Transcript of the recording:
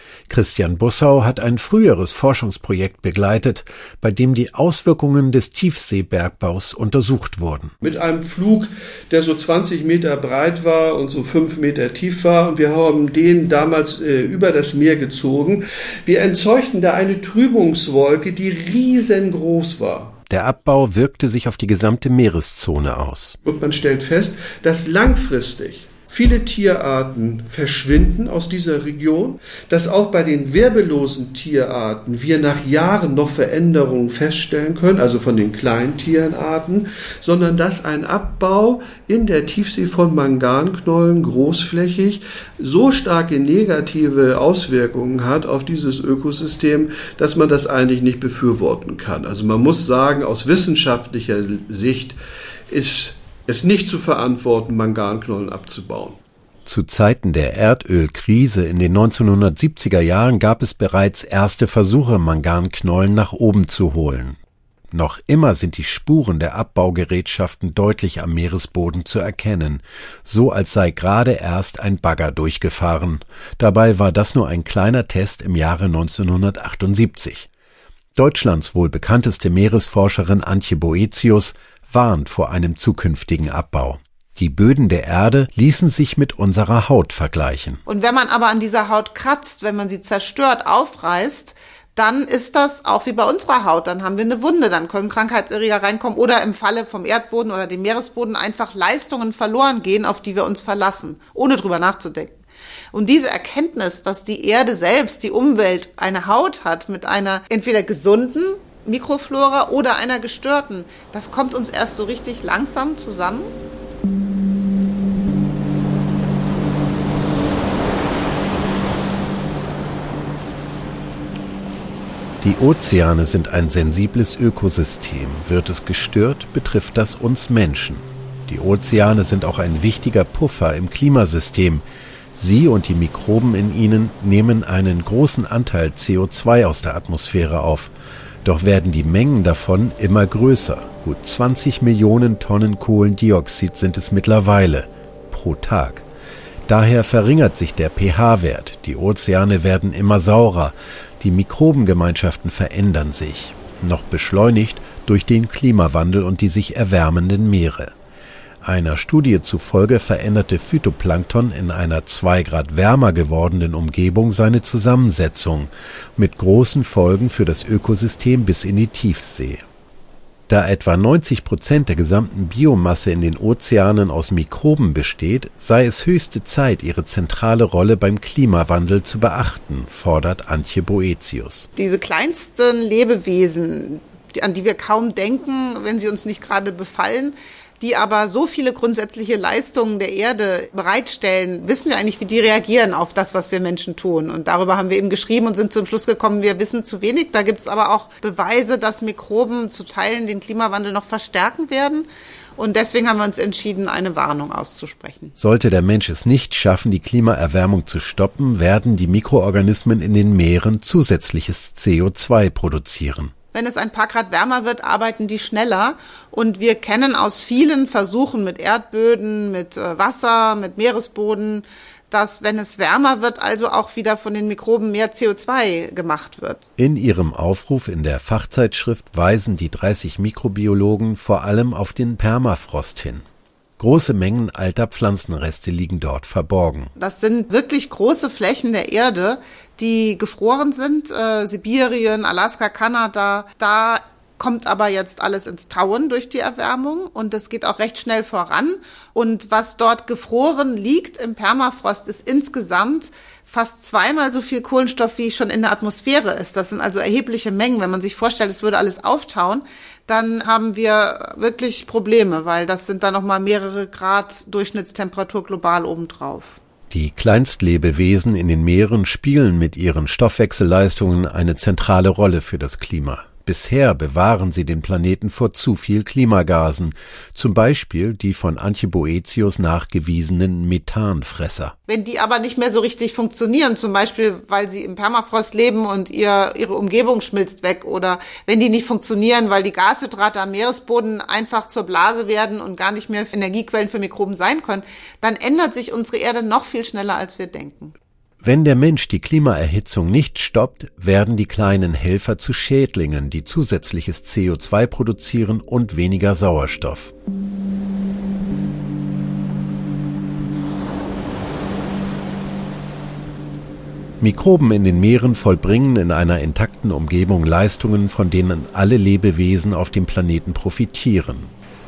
Christian Bussau hat ein früheres Forschungsprojekt begleitet, bei dem die Auswirkungen des Tiefseebergbaus untersucht wurden. Mit einem Flug, der so 20 Meter breit war und so 5 Meter tief war und wir haben den damals äh, über das Meer gezogen. Wir entzeugten da eine Trübungswolke, die riesengroß war. Der Abbau wirkte sich auf die gesamte Meereszone aus. Und man stellt fest, dass langfristig Viele Tierarten verschwinden aus dieser Region, dass auch bei den wirbellosen Tierarten wir nach Jahren noch Veränderungen feststellen können, also von den Kleintierenarten, sondern dass ein Abbau in der Tiefsee von Manganknollen großflächig so starke negative Auswirkungen hat auf dieses Ökosystem, dass man das eigentlich nicht befürworten kann. Also man muss sagen, aus wissenschaftlicher Sicht ist es nicht zu verantworten, Manganknollen abzubauen. Zu Zeiten der Erdölkrise in den 1970er Jahren gab es bereits erste Versuche, Manganknollen nach oben zu holen. Noch immer sind die Spuren der Abbaugerätschaften deutlich am Meeresboden zu erkennen, so als sei gerade erst ein Bagger durchgefahren. Dabei war das nur ein kleiner Test im Jahre 1978. Deutschlands wohl bekannteste Meeresforscherin Antje Boetius warnt vor einem zukünftigen Abbau. Die Böden der Erde ließen sich mit unserer Haut vergleichen. Und wenn man aber an dieser Haut kratzt, wenn man sie zerstört, aufreißt, dann ist das auch wie bei unserer Haut. Dann haben wir eine Wunde, dann können Krankheitserreger reinkommen oder im Falle vom Erdboden oder dem Meeresboden einfach Leistungen verloren gehen, auf die wir uns verlassen, ohne drüber nachzudenken. Und diese Erkenntnis, dass die Erde selbst, die Umwelt, eine Haut hat mit einer entweder gesunden Mikroflora oder einer gestörten. Das kommt uns erst so richtig langsam zusammen. Die Ozeane sind ein sensibles Ökosystem. Wird es gestört, betrifft das uns Menschen. Die Ozeane sind auch ein wichtiger Puffer im Klimasystem. Sie und die Mikroben in ihnen nehmen einen großen Anteil CO2 aus der Atmosphäre auf. Doch werden die Mengen davon immer größer. Gut 20 Millionen Tonnen Kohlendioxid sind es mittlerweile pro Tag. Daher verringert sich der pH-Wert, die Ozeane werden immer saurer, die Mikrobengemeinschaften verändern sich, noch beschleunigt durch den Klimawandel und die sich erwärmenden Meere. Einer Studie zufolge veränderte Phytoplankton in einer zwei Grad wärmer gewordenen Umgebung seine Zusammensetzung, mit großen Folgen für das Ökosystem bis in die Tiefsee. Da etwa 90 Prozent der gesamten Biomasse in den Ozeanen aus Mikroben besteht, sei es höchste Zeit, ihre zentrale Rolle beim Klimawandel zu beachten, fordert Antje Boetius. Diese kleinsten Lebewesen, an die wir kaum denken, wenn sie uns nicht gerade befallen die aber so viele grundsätzliche Leistungen der Erde bereitstellen, wissen wir eigentlich, wie die reagieren auf das, was wir Menschen tun. Und darüber haben wir eben geschrieben und sind zum Schluss gekommen, wir wissen zu wenig. Da gibt es aber auch Beweise, dass Mikroben zu Teilen den Klimawandel noch verstärken werden. Und deswegen haben wir uns entschieden, eine Warnung auszusprechen. Sollte der Mensch es nicht schaffen, die Klimaerwärmung zu stoppen, werden die Mikroorganismen in den Meeren zusätzliches CO2 produzieren. Wenn es ein paar Grad wärmer wird, arbeiten die schneller. Und wir kennen aus vielen Versuchen mit Erdböden, mit äh, Wasser, mit Meeresboden, dass wenn es wärmer wird, also auch wieder von den Mikroben mehr CO2 gemacht wird. In ihrem Aufruf in der Fachzeitschrift weisen die 30 Mikrobiologen vor allem auf den Permafrost hin. Große Mengen alter Pflanzenreste liegen dort verborgen. Das sind wirklich große Flächen der Erde, die gefroren sind. Äh, Sibirien, Alaska, Kanada. Da kommt aber jetzt alles ins Tauen durch die Erwärmung und es geht auch recht schnell voran. Und was dort gefroren liegt im Permafrost ist insgesamt fast zweimal so viel Kohlenstoff, wie schon in der Atmosphäre ist. Das sind also erhebliche Mengen. Wenn man sich vorstellt, es würde alles auftauen, dann haben wir wirklich Probleme, weil das sind dann nochmal mehrere Grad Durchschnittstemperatur global obendrauf. Die Kleinstlebewesen in den Meeren spielen mit ihren Stoffwechselleistungen eine zentrale Rolle für das Klima. Bisher bewahren sie den Planeten vor zu viel Klimagasen, zum Beispiel die von Antje Boetius nachgewiesenen Methanfresser. Wenn die aber nicht mehr so richtig funktionieren, zum Beispiel weil sie im Permafrost leben und ihr, ihre Umgebung schmilzt weg oder wenn die nicht funktionieren, weil die Gashydrate am Meeresboden einfach zur Blase werden und gar nicht mehr Energiequellen für Mikroben sein können, dann ändert sich unsere Erde noch viel schneller, als wir denken. Wenn der Mensch die Klimaerhitzung nicht stoppt, werden die kleinen Helfer zu Schädlingen, die zusätzliches CO2 produzieren und weniger Sauerstoff. Mikroben in den Meeren vollbringen in einer intakten Umgebung Leistungen, von denen alle Lebewesen auf dem Planeten profitieren.